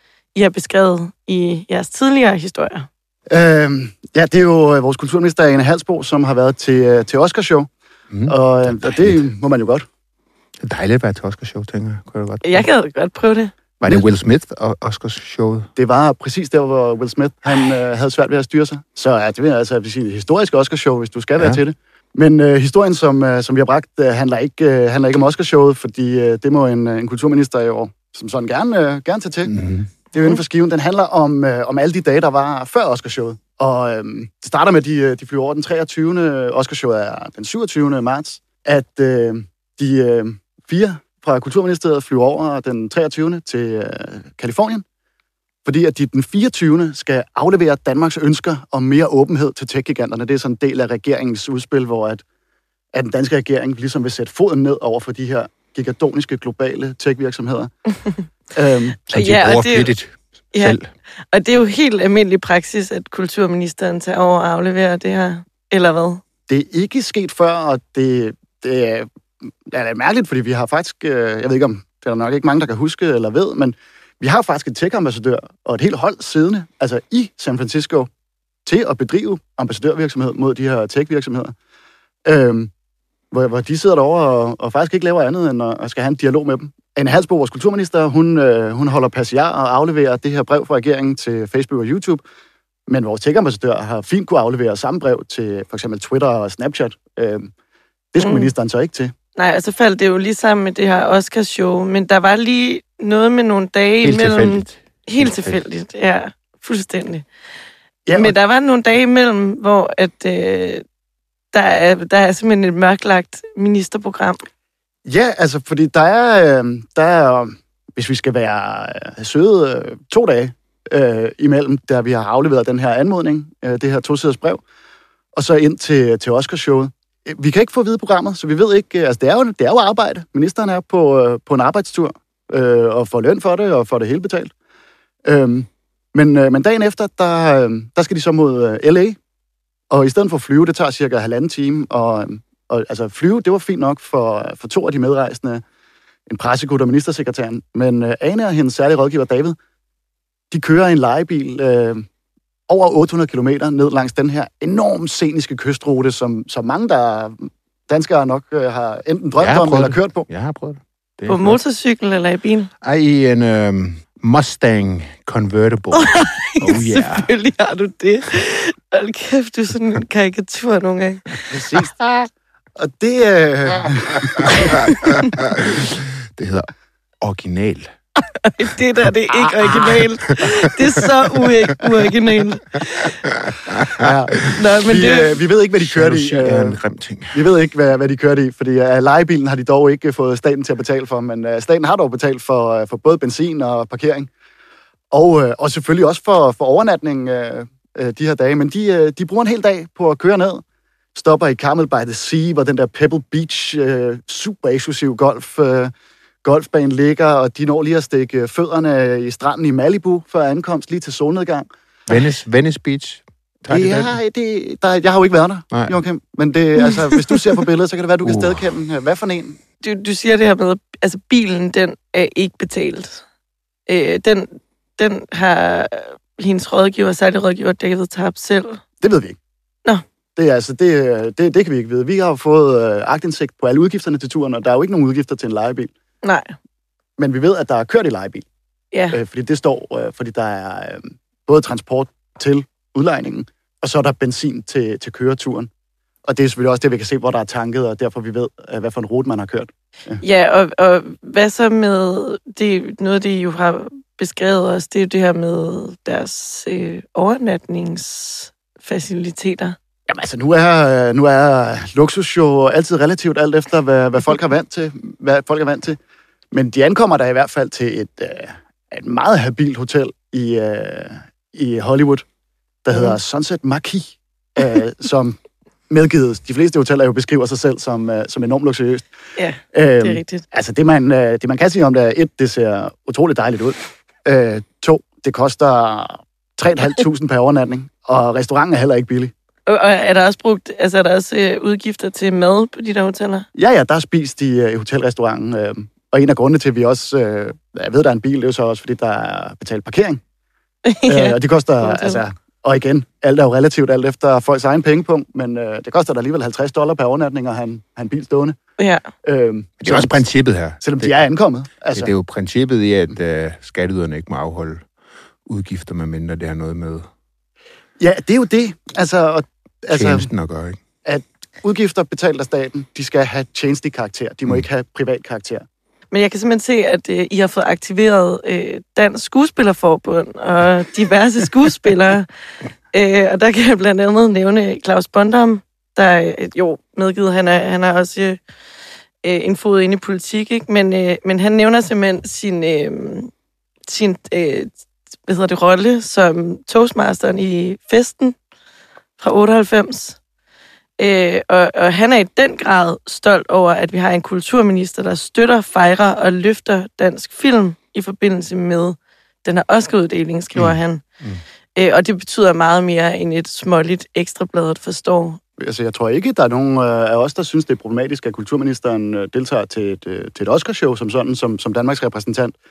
I har beskrevet i jeres tidligere historier. øhm, ja, det er jo øh, vores kulturminister, Ane Halsbo, som har været til, øh, til Oscarshow. Mm. Og, øh, og det må man jo godt. Det er dejligt at være til Oscar-show, tænker jeg. Kunne jeg godt. Jeg gad godt prøve det. Var det Will Smith og Oscar-showet? Det var præcis der, hvor Will Smith han, øh, havde svært ved at styre sig. Så ja, det vil jeg altså sige, et historisk Oscarshow, hvis du skal være Ja. til det. Men øh, historien, som, øh, som vi har bragt, øh, handler, ikke, øh, handler ikke om Oscarshowet, fordi øh, det må en, øh, en kulturminister i år som sådan gerne, øh, gerne tage til. Mm-hmm. Det er jo inden for skiven. Den handler om, øh, om alle de dage, der var før Oscarshowet. Og øh, det starter med, at de, øh, de flyver over den 23. Oscarshowet er den 27. marts. At øh, de øh, fire fra Kulturministeriet flyver over den 23. til øh, Kalifornien. Fordi at de den 24. skal aflevere Danmarks ønsker om mere åbenhed til tech-giganterne. Det er sådan en del af regeringens udspil, hvor at, at den danske regering ligesom vil sætte foden ned over for de her gigadoniske globale tech-virksomheder. øhm, Så de Ja, ja, og bruger det er jo- flittigt Ja, selv. og det er jo helt almindelig praksis, at kulturministeren tager over og afleverer det her, eller hvad? det er ikke sket før, og det, det er, det er mærkeligt, fordi vi har faktisk, øh, jeg ved ikke om, det er der nok ikke mange, der kan huske eller ved, men vi har faktisk en tech-ambassadør og et helt hold siddende, altså i San Francisco, til at bedrive ambassadørvirksomhed mod de her tech-virksomheder. Øhm, hvor, hvor de sidder derovre og, og faktisk ikke laver andet end at, at skal have en dialog med dem. Anne Halsbo, vores kulturminister, hun, øh, hun holder passiar og afleverer det her brev fra regeringen til Facebook og YouTube. Men vores tech-ambassadør har fint kunne aflevere samme brev til for eksempel Twitter og Snapchat. Øhm, det skulle mm. ministeren så ikke til. Nej, altså faldt det jo lige sammen med det her Oscars-show, men der var lige noget med nogle dage Helt imellem... tilfældigt. Helt tilfældigt, ja. Fuldstændig. Ja, men og- der var nogle dage imellem, hvor at, øh, der, er, der er simpelthen et mørklagt ministerprogram. Ja, altså, fordi der er, øh, der er hvis vi skal være øh, søde, øh, to dage øh, imellem, der vi har afleveret den her anmodning, øh, det her tosiders brev, og så ind til, til Oscarshowet. Øh, vi kan ikke få at vide programmet, så vi ved ikke, øh, altså det er jo, det er jo arbejde. Ministeren er på, øh, på en arbejdstur, øh, og får løn for det, og får det hele betalt. Øhm, men, øh, men dagen efter, der, øh, der skal de så mod øh, LA, og i stedet for at flyve, det tager cirka halvanden time, og, øh, og altså flyve, det var fint nok for, for to af de medrejsende, en pressegut og ministersekretæren, men øh, Ane og hendes særlige rådgiver David, de kører i en legebil øh, over 800 km ned langs den her enormt sceniske kystrute, som, som mange der danskere nok øh, har enten drømt har om eller det. kørt på. Jeg har prøvet det. det På flot. motorcykel eller i bil. Ej, i en øh, Mustang Convertible. oh yeah. Selvfølgelig har du det. Hold kæft, du er sådan en karikatur nogle gange. Præcis. Og det... Øh, det hedder original. Det der, det er ikke originalt. Det er så uoriginalt. ja, Nå, men vi, det, øh, vi ved ikke, hvad de kørte i. Er en Øh, grim ting. vi ved ikke, hvad, hvad de kørte i, fordi uh, legebilen har de dog ikke fået staten til at betale for, men uh, staten har dog betalt for, uh, for både benzin og parkering. Og, uh, og selvfølgelig også for, for overnatning uh, uh, de her dage, men de, uh, de bruger en hel dag på at køre ned, stopper i Carmel by the Sea, hvor den der Pebble Beach uh, super eksklusiv golf, uh, golfbane ligger, og de når lige at stikke fødderne i stranden i Malibu før ankomst, lige til solnedgang. Venice, Venice Beach. Tager de den? Ja, det, der, jeg har jo ikke været der, Nej. Joachim. Men det, altså, hvis du ser på billedet, så kan det være, du kan Uh. stedkende, hvad for en. du, du siger det her med, altså bilen, den er ikke betalt. Øh, den, den har hendes rådgiver, særlig rådgiver David tabt selv. Det ved vi ikke. Nå. Det, er, altså, det, det, det kan vi ikke vide. Vi har jo fået øh, agtindsigt på alle udgifterne til turen, og der er jo ikke nogen udgifter til en lejebil. Nej, Men vi ved, at der er kørt i lejebil. ja. Øh, fordi det står, øh, fordi der er øh, både transport til udlejningen, og så er der benzin til, til køreturen. Og det er selvfølgelig også det, vi kan se, hvor der er tanket, og derfor vi ved, øh, hvad for en rute man har kørt. Ja, og, og hvad så med det, noget, I jo har beskrevet også, det er jo det her med deres øh, overnatningsfaciliteter. Jamen altså, nu er, øh, nu er luksus jo altid relativt alt efter, hvad, hvad folk har vant til. Hvad folk er vant til. Men de ankommer der i hvert fald til et, øh, et meget habilt hotel i, øh, i Hollywood, der hedder Sunset Marquis, øh, som medgivet, de fleste hoteller jo beskriver sig selv som, øh, som enormt luksuriøst. Ja, Øhm, det er rigtigt. Altså, det man, øh, det man kan sige om det er, et, det ser utroligt dejligt ud. Øh, to, det koster 3.500 per overnatning, og restauranten er heller ikke billig. Og, er der også brugt, altså er der også øh, udgifter til mad på de der hoteller? Ja, ja, der er spist i, øh, i hotelrestauranten, øh, og en af grundene til, at vi også, øh, jeg ved, der er en bil, det er jo så også, fordi der er betalt parkering. ja. Øh, og det koster, altså, og igen, alt er jo relativt alt efter folks egen pengepunkt, men øh, det koster da alligevel 50 dollar per overnatning at have en, have en bil stående. ja. Øh, Det er også princippet her. Selvom det, de er ankommet. altså. Altså, det er jo princippet i, at uh, skatteyderne ikke må afholde udgifter, medmindre det har noget med ja, det er jo det. Altså, og, altså, tjenesten at gøre, ikke? udgifter betalt af staten, de skal have tjenestelig karakter. De må Mm. ikke have privat karakter. Men jeg kan simpelthen se, at øh, I har fået aktiveret øh, Dansk Skuespillerforbund og diverse skuespillere. øh, og der kan jeg blandt andet nævne Claus Bondam, der øh, jo medgivet, han er, han er også øh, en fod inde i politik, ikke? Men, øh, men han nævner simpelthen sin, øh, sin øh, hvad hedder det, rolle som toastmasteren i festen fra 98. Øh, og, og han er i den grad stolt over, at vi har en kulturminister, der støtter, fejrer og løfter dansk film i forbindelse med den her Oscar-uddeling, skriver mm. han. Mm. Øh, og det betyder meget mere end et småligt ekstrabladet forstår. Altså, jeg tror ikke, der er nogen øh, af os, der synes, det er problematisk, at kulturministeren øh, deltager til et, øh, til et Oscarshow som sådan, som, som Danmarks repræsentant.